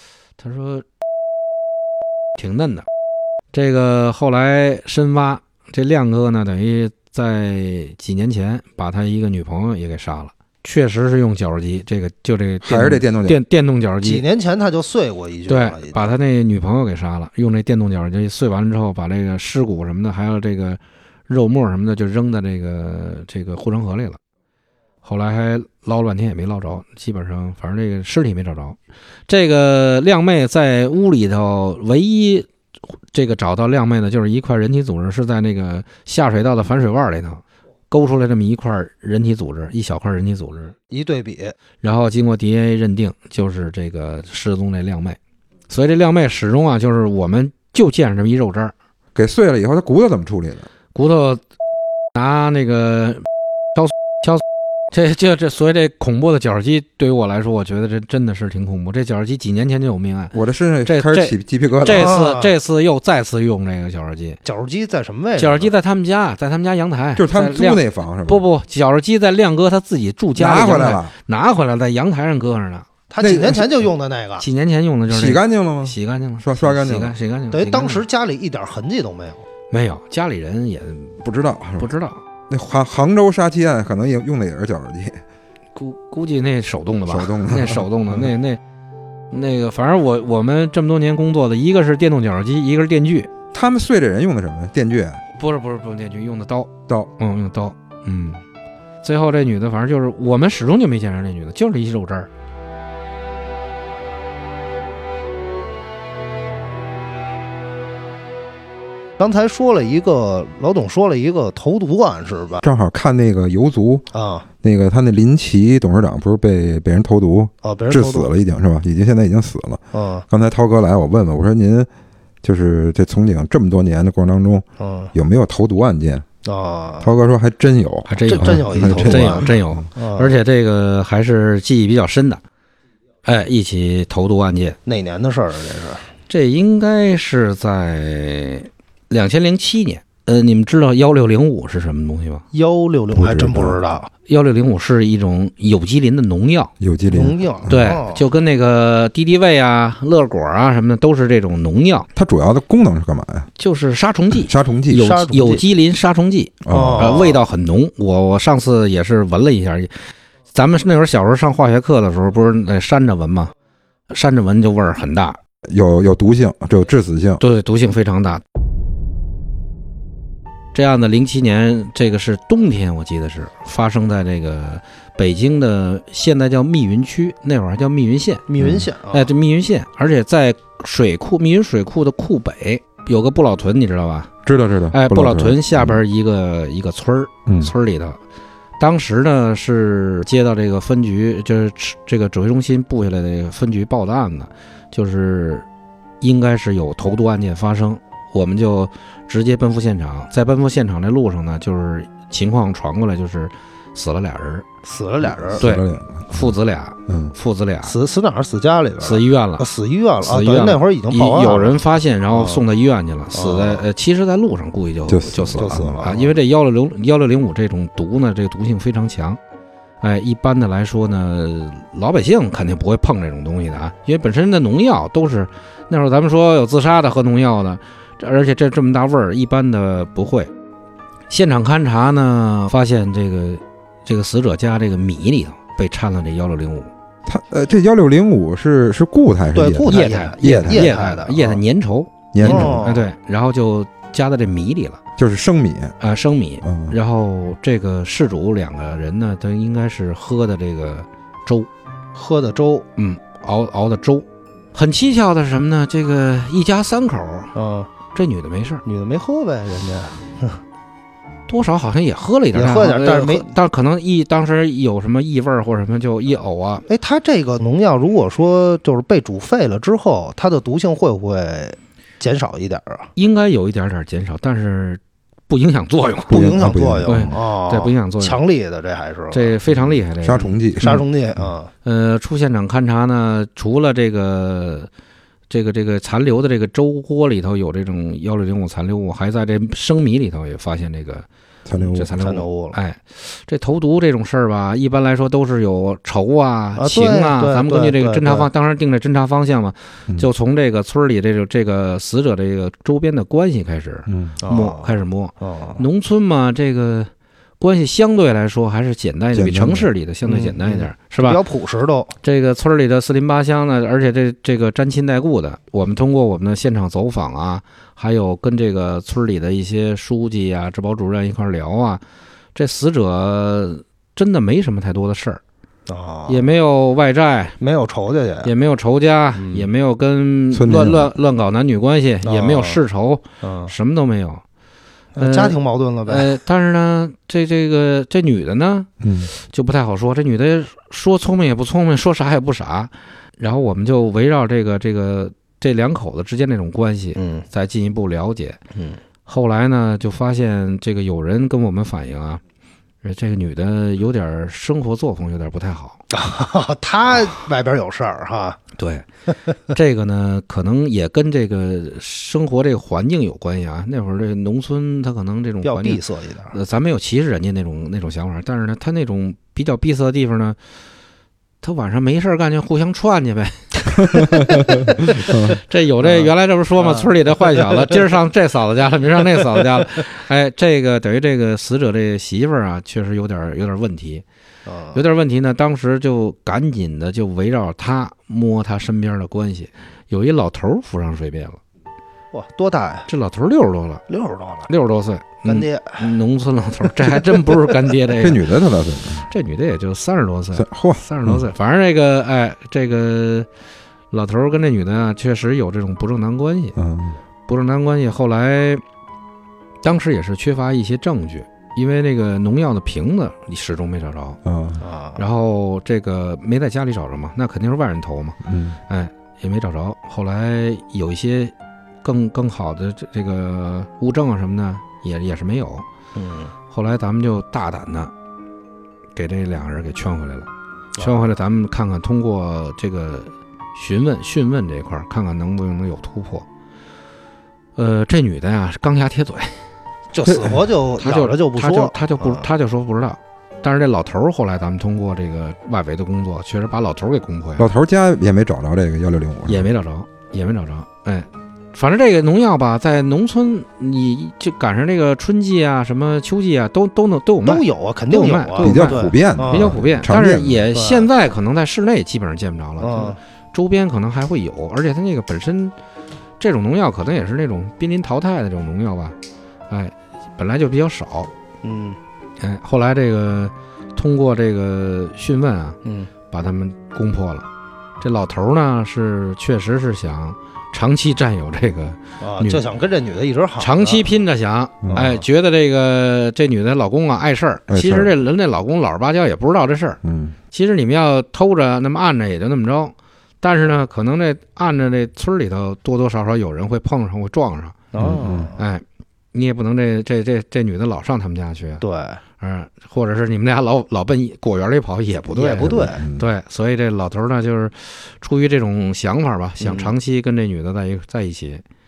他说挺嫩的。这个后来深挖，这亮哥呢，等于在几年前把他一个女朋友也给杀了，确实是用绞肉机，这个就这个电还是这电动绞电电动绞肉几机，年前他就碎过一句对了，已经，把他那女朋友给杀了，用这电动绞肉机碎完了之后，把这个尸骨什么的，还有这个肉末什么的，就扔在这个这个护城河里了。后来还捞了半天也没捞着，基本上反正这个尸体没找着。这个靓妹在屋里头唯一这个找到靓妹的，就是一块人体组织，是在那个下水道的反水腕里头勾出来这么一块人体组织，一小块人体组织。一对比，然后经过 DNA 认定，就是这个失踪这靓妹。所以这靓妹始终啊，就是我们就见着这么一肉渣儿，给碎了以后，它骨头怎么处理的？骨头拿那个 敲敲，这这这，所以这恐怖的绞肉机对于我来说，我觉得这真的是挺恐怖。这绞肉机几年前就有命案，我这身上这开始这起鸡皮疙瘩了。这次啊这次又再次用这个绞肉机，绞肉机在什么位置呢？绞肉机在他们家，在他们家阳台，就是他们在租亮那房是吧？不不，绞肉机在亮哥他自己住家里拿回阳来台，了，拿回来在阳台上搁着呢。他几年前就用的啊那个，几年前用的就是那洗个干净了吗？洗干净了，刷刷干净洗了干洗干净了。等于洗干当净了时家里一点痕迹都没有。没有，家里人也不知道是不吧？知道，那杭杭州杀妻案可能也用的也是绞肉机，估估计那手动的吧，手动 的那手动的，那那那个，反正我我们这么多年工作的，一个是电动绞肉机，一个是电锯，他们碎这人用的什么？电锯、啊不是不是不是电锯，用的刀，刀。嗯，用的刀，嗯。最后这女的，反正就是我们始终就没见着这女的，就是一肉渣儿。刚才说了一个老董说了一个投毒案是吧？正好看那个游族，啊那个他那林奇董事长不是被被人投毒啊，别人致投死毒了，已经是吧？已经现在已经死了。嗯刚才涛哥来，我问问，我说您就是这从警这么多年的过程当中，嗯有没有投毒案件？啊，涛哥说还真有，还真这有，啊真有一嗯投真毒真案有，，真有，嗯而且这个还是记忆比较深的。哎，一起投毒案件，哪年的事儿啊？这是这应该是在两千零七年。呃，你们知道幺六零五是什么东西吗？幺六零，不还真不知道知道幺六零五是一种有机磷的农药，有吉林农，药对哦，就跟那个敌敌畏啊、乐果啊什么的都是这种农药，它主要的功能是干嘛呀？就是杀虫剂，杀虫剂有杀虫剂有机磷杀虫剂，哦呃，味道很浓。我我上次也是闻了一下，咱们那会儿小时候上化学课的时候，不是呃得扇着闻吗？扇着闻就味儿很大，有有毒性，这有致死性。对，毒性非常大。这样的零七年，这个是冬天，我记得是发生在这个北京的，现在叫密云区，那会儿还叫密云县。密云县啊，哎，这密云县，而且在水库密云水库的库北有个布老屯，你知道吧？知道知道。哎，布老老屯下，边一个一个村儿，嗯，村儿里头，当时呢是接到这个分局，就是这个指挥中心布下来的分局报的案子，就是应该是有投毒案件发生。我们就直接奔赴现场。在奔赴现场这路上呢，就是情况传过来，就是死了俩人，死了俩人，嗯对死了两个，父子俩，嗯，父子俩死死哪儿？死家里边儿，死医院了啊，死医院了，啊死医院对了那会儿已经报案了，有人发现，然后哦送到医院去了，死在哦呃，其实，在路上估计就就死就死就死了了啊，因为这幺六零幺六零五这种毒呢，这个毒性非常强。哎，一般的来说呢，老百姓肯定不会碰这种东西的啊，因为本身的农药都是那会儿咱们说有自杀的喝农药的，这而且这这么大味儿，一般的不会。现场勘查呢，发现这个这个死者家这个米里头被掺了这幺六零五，他呃，这幺六零五是是固态，啊对固态液态液态态液态的的液态啊粘稠，粘稠，哦哎，对，然后就加到这米里了，就是生米，啊、生米。嗯，然后这个事主两个人呢，他应该是喝的这个粥，喝的粥，嗯，熬熬的粥。很蹊跷的是什么呢？这个一家三口，嗯，这女的没事儿，女的没喝呗，人家多少好像也喝了一点儿，也喝了点儿呃但是没喝但是可能一当时有什么异味儿或者什么，就一呕啊，哎，它这个农药如果说就是被煮沸了之后，它的毒性会不会减少一点儿啊？应该有一点点减少，但是不影响作用，不影影响作不影用响哦，对，不影响作用，强力的这还是这非常厉害，这个杀虫剂，嗯杀虫剂啊，呃，出现场勘查呢，除了这个这个这个残留的这个粥锅里头有这种幺六零五残留物，还在这生米里头也发现这个残留物这，残留残物。留物了。哎，这投毒这种事儿吧，一般来说都是有仇啊、啊情啊。对对咱们根据这个对侦查对方，当然定的侦查方向嘛，嗯就从这个村儿里这个这个死者这个周边的关系开始嗯，摸，哦开始摸。哦，农村嘛，这个关系相对来说还是简单一点，比简单城市里的相对简单一点，是吧比？较朴实都这个村儿里的四邻八乡呢，而且这这个沾亲带故的，我们通过我们的现场走访啊，还有跟这个村儿里的一些书记啊、治保主任一块儿聊啊，这死者真的没什么太多的事儿，啊，也没有外债，没有仇家去，也没有仇家，嗯啊也没有跟村里乱人乱乱搞男女关系，也没有世仇，嗯，什么都没有。呃家庭矛盾了呗，呃，但是呢，这这个这女的呢，嗯，就不太好说。这女的说聪明也不聪明，说傻也不傻。然后我们就围绕这个这个这两口子之间这种关系，嗯再进一步了解。嗯，后来呢，就发现这个有人跟我们反映啊，呃这个女的有点儿生活作风有点儿不太好。 他外边有事儿哈， 对， 这个呢，可能也跟这个生活这个环境有关系啊。那会儿这农村，它可能这种 比较环境闭塞一点儿，呃，咱没有歧视人家那种那种想法，但是呢，他那种比较闭塞的地方呢，他晚上没事儿干就互相串 去呗。这有这嗯原来这不是说嘛，嗯村里的坏小子，今儿上这嫂子家了，明儿上那嫂子家了。哎，这个等于这个死者这媳妇儿啊，确实有点有点问题，嗯有点问题呢。当时就赶紧的就围绕他摸他身边的关系，有一老头儿浮上水面了，哇，多大呀？这老头儿六十多了，六十多了，六十多岁，干嗯爹农村老头儿，这还真不是干 爹这这个。嗯女的她多岁？这女的也就三十多岁三，嚯，三十多岁，反正这个哎，这个老头儿跟这女的啊，确实有这种不正当关系，嗯，不正当关系。后来，当时也是缺乏一些证据，因为那个农药的瓶子你始终没找着，啊，啊，嗯然后这个没在家里找着嘛，那肯定是外人投嘛，嗯，哎，也没找着。后来有一些更更好的这这个物证啊什么的，也也是没有。嗯，后来咱们就大胆的给这两个人给劝回来了，劝啊回来咱们看看通过这个询问讯问这一块儿，看看能不能有突破。呃，这女的呀，刚牙铁嘴，就死活就她哦咬就着就不她就说，她就不啊她就说不知道。但是这老头儿后来咱们通过这个外围的工作，确实把老头儿给攻破了哦老头儿家也没找着这个幺六零五，也没找着，也没找着。哎，反正这个农药吧，在农村你就赶上这个春季啊、什么秋季啊，都都能都有卖都，有啊，肯定有啊，都有比较卖普遍的，比较普遍。常但是见的也对现在可能在室内基本上见不着了，嗯，周边可能还会有，而且它那个本身这种农药可能也是那种濒临淘汰的这种农药吧，哎，本来就比较少，嗯哎，后来这个通过这个讯问啊，嗯，把他们攻破了。这老头儿呢是确实是想长期占有这个，啊，女就想跟这女的一直好，啊长期拼着想，嗯哎，觉得这个这女的老公啊碍事儿，碍事儿其实这人这老公老实巴交也不知道这事儿。嗯，其实你们要偷着那么按着也就那么着，但是呢，可能这按着这村里头多多少少有人会碰上，会撞上，哦，哎，你也不能这这这这女的老上他们家去，对，嗯，或者是你们俩老老奔果园里跑也不对，也啊不对，嗯，对，所以这老头儿呢，就是出于这种想法吧，想嗯长期跟这女的在一在一起，